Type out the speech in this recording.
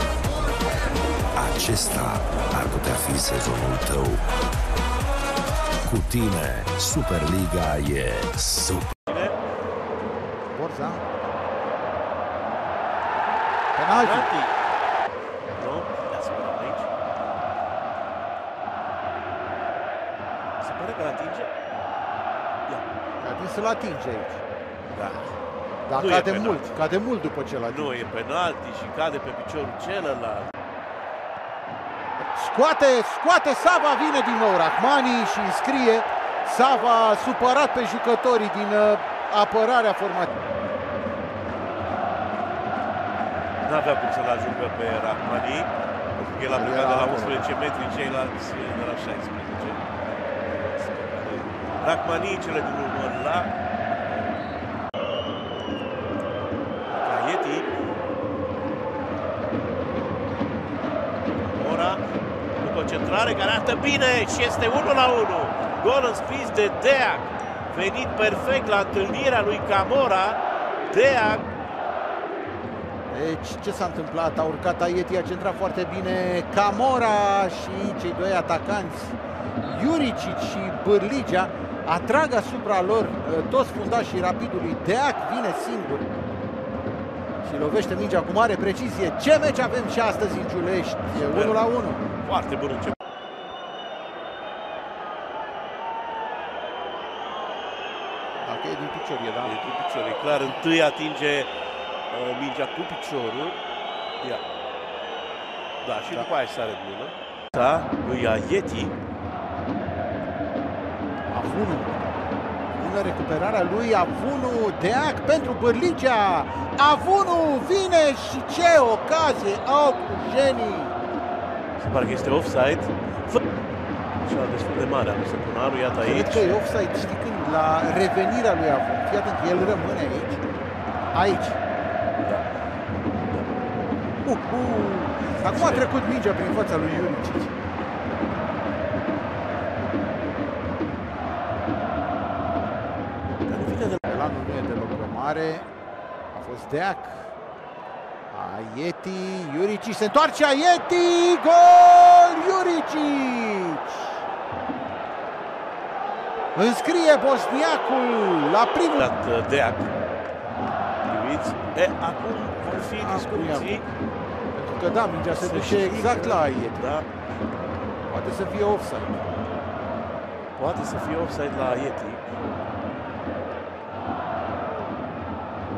Acesta ar putea fi sezonul tău. Cu tine, Superliga e super. Borza. Penalti. Penalti. Nu? Ia să vedem aici. Se pare că l-atinge? Ia. Cade să-l atinge aici. Da. Dar Nu e cade penalti. mult, cade mult după ce l atinge. Nu, e penalti și cade pe piciorul celălalt. Scoate, scoate Sava, vine din nou Rahmani și înscrie Sava supărat pe jucătorii din uh, apărarea formativă. N-avea cum să-l ajungă pe Rahmani, pentru că el a El plecat era de la acolo. 11 metri, ceilalți de la 16. Rahmani cele din urmă la o centrare care arată bine și este 1 la 1. Gol înscris de Deac. Venit perfect la întâlnirea lui Camora. Deac Deci, ce s-a întâmplat? A urcat Aieti, a centrat foarte bine Camora și cei doi atacanți, Juricic și Bârligea, atrag asupra lor uh, toți fundașii rapidului. Deac vine singur și lovește mingea cu mare precizie. Ce meci avem și astăzi în Giulești? E 1 la 1. Foarte bun început. Dacă e din picior, e, da? E cu picior, e clar. Întâi atinge uh, mingea cu piciorul. Ia. Da, și Da. după aia sare de mână. Da, lui Aieti. Avunu. Bună recuperarea lui Avunu. Deac pentru Bârligea. Avunu vine și ce ocazie au cu genii. Se pare că este offside. Fă- Și destul de mare a lui Săpunaru, iată Cred aici. că e offside, știi când? La revenirea lui Avun. Fii atent, el rămâne aici. Aici. Da. Uh, uh. Acum a trecut mingea prin fața lui Juricic. Dar nu vine de la... Elanul nu e deloc pe mare. A fost Deac. Aieti, Juricic se întoarce Aieti, gol Juricic! Înscrie bosniacul la primul Dat uh, Deac. Priviți? E, acum vor fi Acum e discuții. Pentru că da, mingea se Să duce știți exact că- la Aieti. Da, Poate să fie offside. poate să fie offside la Aieti.